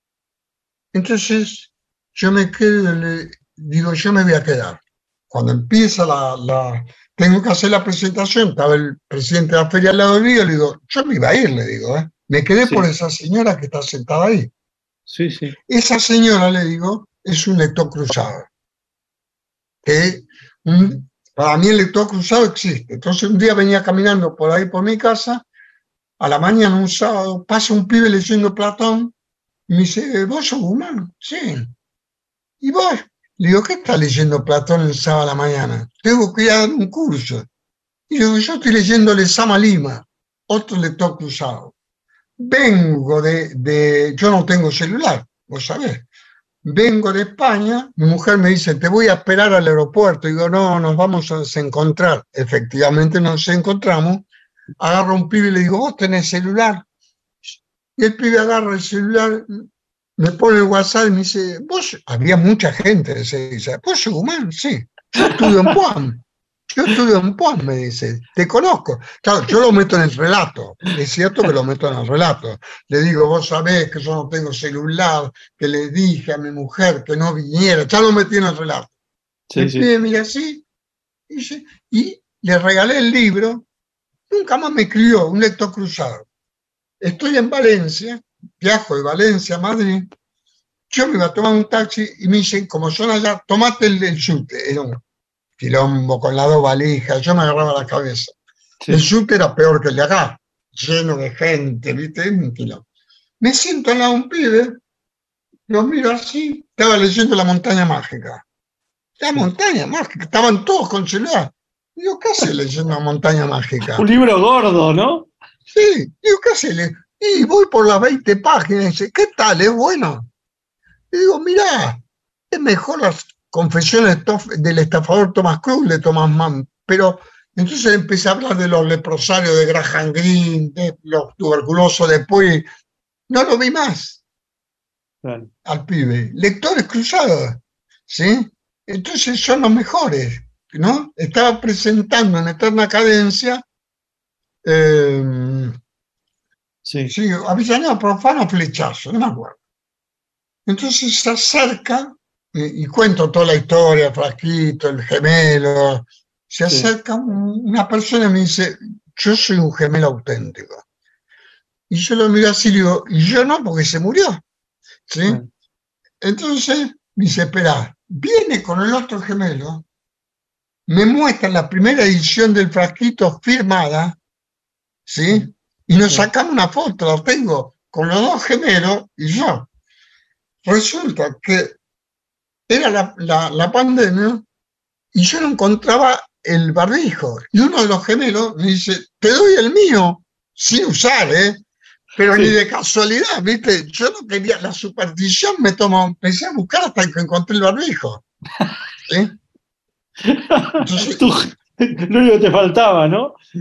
Entonces, yo me quedo, le digo, yo me voy a quedar. cuando empieza la, la- tengo que hacer la presentación, estaba el presidente de la feria al lado mío, le digo, yo me iba a ir, le digo, ¿eh? me quedé Sí. por esa señora que está sentada ahí. Sí, sí. Esa señora, le digo, es un lector cruzado. Que un- para mí el lector cruzado existe. Entonces un día venía caminando por ahí por mi casa, a la mañana un sábado, pasa un pibe leyendo Platón y me dice, ¿vos sos humano? Sí. ¿Y vos? Le digo, ¿qué estás leyendo Platón el sábado a la mañana? Tengo que ir a dar un curso. Y digo, yo estoy leyendo Sama Lima, otro lector cruzado. Vengo de, de, yo no tengo celular, vos sabés. Vengo de España, mi mujer me dice, te voy a esperar al aeropuerto. Digo, no, nos vamos a desencontrar. Efectivamente nos encontramos. Agarro un pibe y le digo, vos tenés celular. Y el pibe agarra el celular, me pone el WhatsApp y me dice, vos, había mucha gente, se dice, vos sos humano, sí. Yo estudio en PUAM. Yo estudio en PUAM, me dice, te conozco. Claro, yo lo meto en el relato, es cierto que lo meto en el relato. Le digo, vos sabés que yo no tengo celular, que le dije a mi mujer que no viniera, ya lo metí en el relato. Sí, el sí. pibe mira así, y, dice- y le regalé el libro, nunca más me escribió, un lector cruzado. Estoy en Valencia, viajo de Valencia a Madrid, yo me iba a tomar un taxi y me dicen, como son allá, tomate el, el subte. Era un quilombo con las dos valijas, yo me agarraba la cabeza. Sí. El subte era peor que el de acá, lleno de gente, ¿viste? Un quilombo. Me siento al lado de un pibe, lo miro así, estaba leyendo La montaña mágica. La montaña mágica, estaban todos con celular. Digo, ¿qué hace leyendo La montaña mágica? Un libro gordo, ¿no? Sí, digo, ¿qué hace? Le- Y voy por las 20 páginas y dice, ¿qué tal? ¿Es bueno? Y digo, mirá, es mejor las confesiones del estafador Thomas Cruz de Thomas Mann. Pero entonces empecé a hablar de los leprosarios de Graham Greene, de los tuberculosos de Puy. No lo vi más Claro. al pibe. Lectores cruzados, ¿sí? Entonces son los mejores, ¿no? Estaba presentando en Eterna Cadencia eh, Sí. Sí, Avellaneda Profano Flechazo, no me acuerdo. Entonces se acerca, y, y cuento toda la historia, Frasquito, el gemelo, se acerca un- una persona y me dice, yo soy un gemelo auténtico. Y yo lo miro así y digo, y yo no, porque se murió. ¿Sí? Entonces me dice, espera, viene con el otro gemelo, me muestra la primera edición del frasquito firmada, ¿sí? Y nos sacamos una foto, la tengo, con los dos gemelos y yo. Resulta que era la, la- la pandemia y yo no encontraba el barbijo. Y uno de los gemelos me dice, te doy el mío, sin usar, ¿eh? Pero Sí. ni de casualidad, ¿viste? Yo no quería, la superstición me tomó, empecé a buscar hasta que encontré el barbijo. ¿sí? Entonces, Tú- lo único que te faltaba, ¿no?